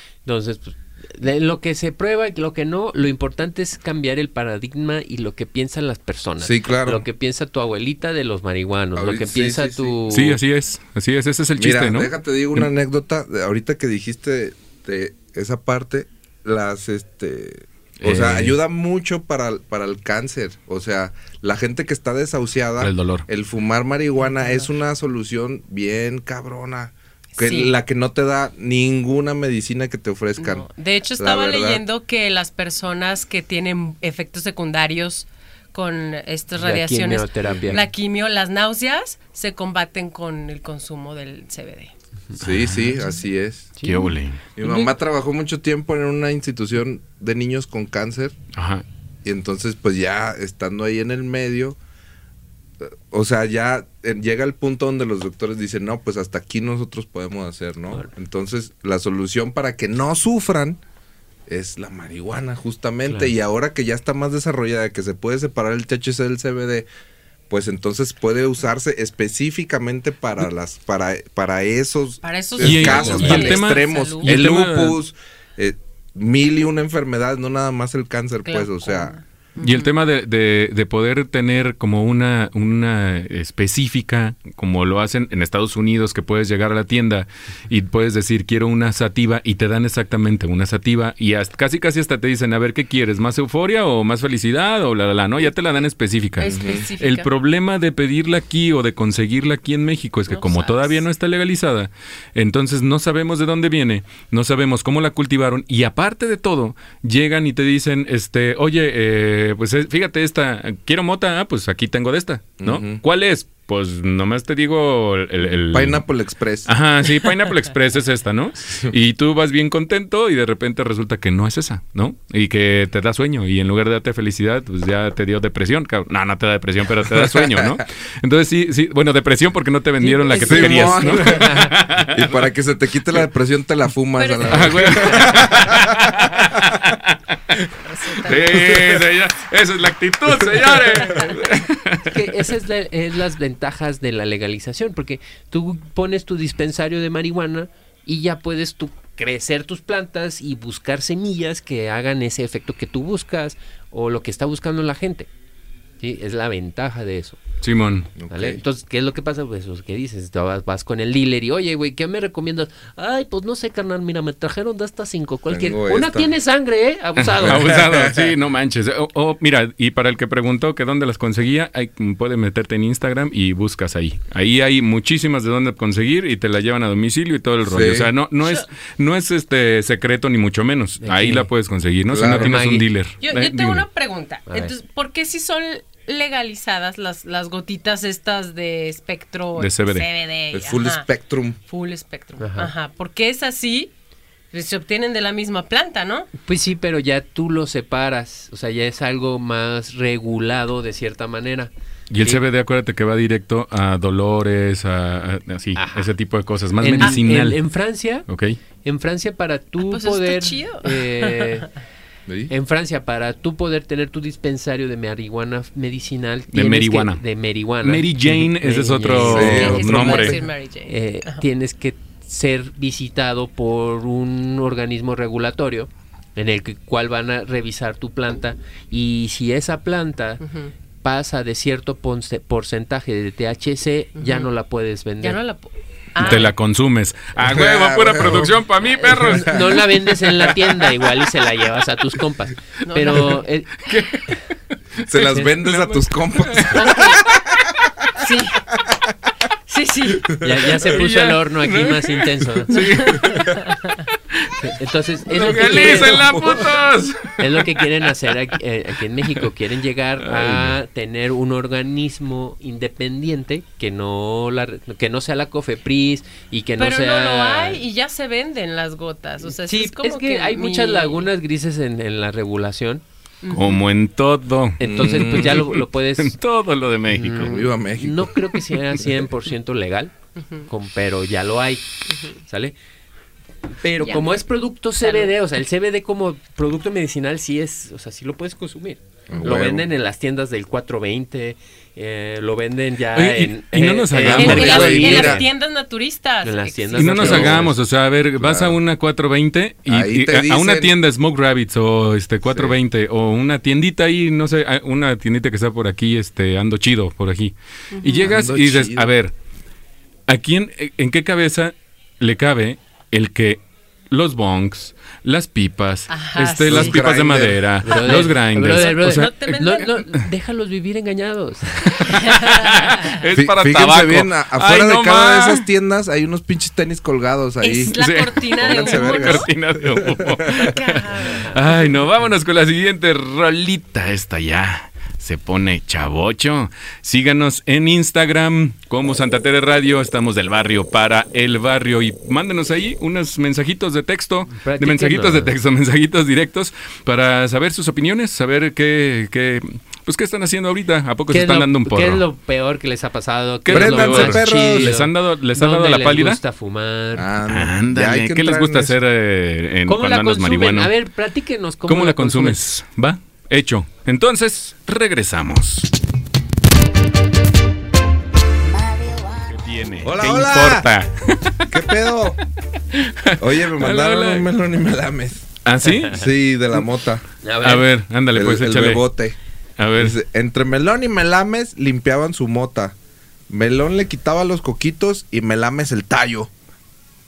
Entonces, pues, de lo que se prueba y lo que no, lo importante es cambiar el paradigma y lo que piensan las personas. Sí, claro. Lo que piensa tu abuelita de los marihuanos, lo Ahorita- que sí, piensa sí, sí. tu... Sí, así es. Así es. Ese es el Mira, chiste, ¿no? déjate digo una anécdota. de ahorita que dijiste de esa parte, las este. O sea, Eh. ayuda mucho para, para el cáncer. O sea, la gente que está desahuciada, Para el dolor. el fumar marihuana es una solución bien cabrona. Que Sí. La que no te da ninguna medicina que te ofrezcan. No. De hecho, La estaba verdad. leyendo que las personas que tienen efectos secundarios con estas La radiaciones, quimioterapia. la quimio, las náuseas, se combaten con el consumo del CBD. Sí, sí, así es. Qué ole. Mi mamá trabajó mucho tiempo en una institución de niños con cáncer Ajá. y entonces pues ya estando ahí en el medio, eh, o sea, ya eh, llega el punto donde los doctores dicen, no, pues hasta aquí nosotros podemos hacer, ¿no? Entonces la solución para que no sufran es la marihuana justamente Claro. y ahora que ya está más desarrollada, que se puede separar el THC del CBD. Pues entonces puede usarse específicamente para las para para esos Para esos Y- casos y el tan tema- extremos. Salud. y el El tema- lupus, eh, mil y una enfermedad, no nada más el cáncer, pues, o sea. Y el tema de, de- de poder tener como una, una específica, como lo hacen en Estados Unidos, que puedes llegar a la tienda y puedes decir, quiero una sativa, y te dan exactamente una sativa, y hasta- casi casi hasta te dicen, a ver, ¿qué quieres? ¿Más euforia o más felicidad? O la, la, la, ¿no? Ya te la dan específica. Específica. El problema de pedirla aquí o de conseguirla aquí en México es que No como sabes. todavía no está legalizada, entonces no sabemos de dónde viene, no sabemos cómo la cultivaron y aparte de todo, llegan y te dicen, este, oye, eh, pues eh, fíjate esta, quiero mota, ah, pues aquí tengo de esta, ¿no? Ujú. ¿Cuál es? Pues nomás te digo el... el- Pineapple Express. Ajá, sí, Pineapple Express es esta, ¿no? Y tú vas bien contento y de repente resulta que no es esa, ¿no? Y que te da sueño y en lugar de darte felicidad, pues ya te dio depresión, cabrón. No, no te da depresión, pero te da sueño, ¿no? Entonces sí, sí, bueno, depresión porque no te vendieron la que tú Simón. querías, ¿no? y para que se te quite la depresión, te la fumas. Pero- a la- Ah, güey. Sí, señor. Esa es la actitud, señores. que esa es, la- es las ventajas de la legalización, porque tú pones tu dispensario de marihuana y ya puedes tú crecer tus plantas y buscar semillas que hagan ese efecto que tú buscas o lo que está buscando la gente. ¿Sí? Es la ventaja de eso. Simón. ¿vale? Ok. Entonces, ¿qué es lo que pasa? Pues lo que dices, tú vas, vas con el dealer y, oye, güey, ¿qué me recomiendas? Ay, pues no sé, carnal, mira, me trajeron de estas cinco. Cualquier. Tengo Una esta. tiene sangre, ¿eh? Abusado. Abusado, sí, no manches. O, o, mira, y para el que preguntó que dónde las conseguía, hay, puede meterte en Instagram y buscas ahí. Ahí hay muchísimas de dónde conseguir y te la llevan a domicilio y todo el rollo. Sí. O sea, no, no es, no es este secreto ni mucho menos. Ahí la puedes conseguir, ¿no? Si Claro. no tienes un Maggie. dealer. Yo, Eh, yo dime. tengo una pregunta. A ver. Entonces, ¿por qué si son legalizadas las, las gotitas estas de espectro De CBD. El full ajá, spectrum. Full espectro. Ajá. Ajá. ¿Por qué es así? Pues, Se obtienen de la misma planta, ¿no? Pues sí, pero ya tú lo separas, o sea, ya es algo más regulado de cierta manera. Y el Sí. CBD, acuérdate que va directo a dolores, a, a- así, Ajá. ese tipo de cosas, más En- medicinal. En, en Francia, ok. en Francia para tú Ah, pues está poder chido. eh, ¿Sí? En Francia, para tú poder tener tu dispensario de marihuana medicinal. De tienes marihuana. que- de marihuana. Mary Jane, ese es Jane. otro Sí, es como decir nombre. Mary Jane. Eh, tienes que ser visitado por un organismo regulatorio en el que- cual van a revisar tu planta y si esa planta Ujú. pasa de cierto ponce- porcentaje de THC ya no la puedes vender. Ya no la. pu- Ah, Te la consumes. A huevo, Ah, pura huevo. producción para mí, perros. No la vendes en la tienda igual y se la llevas a tus compas. No, Pero no. eh, Se las vendes a tus compas. Sí. Sí, sí. ya, ya se puso Ya, el horno aquí ¿no? más intenso. Sí. Entonces, es lo que quieren- ¡Legalícenla, putos! Es lo que quieren hacer aquí, eh, aquí en México. Quieren llegar a tener un organismo independiente que no la, re- que no sea la COFEPRIS y que no Pero sea. no lo hay y ya se venden las gotas. O sea, sí, es, como que, hay mi- muchas lagunas grises en, en la regulación. Como en todo. Entonces, pues ya lo, lo Mm. En puedes. todo lo de México. Mm, Viva México. No creo que sea 100% legal, con- pero ya lo hay. ¿Sale? Pero Ya. como es producto CBD, o sea, el CBD como producto medicinal sí es, o sea, sí lo puedes consumir. A Lo huevo. venden en las tiendas del 420, eh, lo venden ya Oye, y- en... y no eh, nos eh, hagamos, En, en las, Güey, en las mira. tiendas naturistas. En las Existe. tiendas Y no nos Pero- hagamos, o sea, a ver, vas a Claro. una 420 y, Ahí y te a- a, una dicen- tienda Smoke Rabbits o este 420 o una tiendita ahí, no sé, a- una tiendita que está por aquí, este Ando Chido, por aquí. Y llegas Ando y dices, Chido. a ver, ¿a quién en qué cabeza le cabe el que los bongs, las pipas, Ajá, este sí. las Los pipas de grinder. madera, Brother, los grinders, brother, brother, o sea, No te eh, metas- no, no, déjalos vivir engañados. es Fí- para Fíjense tabaco. bien, a- afuera Ay, de no cada una de más. esas tiendas hay unos pinches tenis colgados ahí. Es la Sí. cortina de Pónganse humo, vergas. ¿no? Cortina de humo. Cabrón. Ay, no, vámonos con la siguiente rolita. Esta ya se pone chavocho. Síganos en Instagram como Santa Tere Radio. Estamos del barrio para el barrio. Y mándenos ahí unos mensajitos de texto. De Practiquen, mensajitos de ah. texto, mensajitos directos para saber sus opiniones, saber qué, qué, pues, qué están haciendo ahorita. ¿A poco se ¿Qué es Pues están lo- dando un porro? ¿Qué es lo peor que les ha pasado? ¿Qué ¿Qué es lo Préndanse, más perros. chido? ¿Les han dado, les han dado ¿Dónde la les pálida? gusta fumar? Ah, no. Ya hay Ándale, que ¿qué les entrar gusta en hacer eh, en ¿Cómo cuando la andas consumen? marihuano? A ver, platíquenos. ¿Cómo, ¿Cómo, la consumes? ¿Va? Hecho. Entonces, regresamos. ¿Qué tiene? Hola, ¿Qué hola. importa? eso. ¿Qué pedo? Oye, me mandaron hola. un melón y me lames. ¿Ah, sí? Sí, de la mota. A ver, A ver, ándale, el, pues el échale. bebote. A ver. Dice, entre Melón y Melames limpiaban su mota. Melón le quitaba los coquitos y Melames el tallo.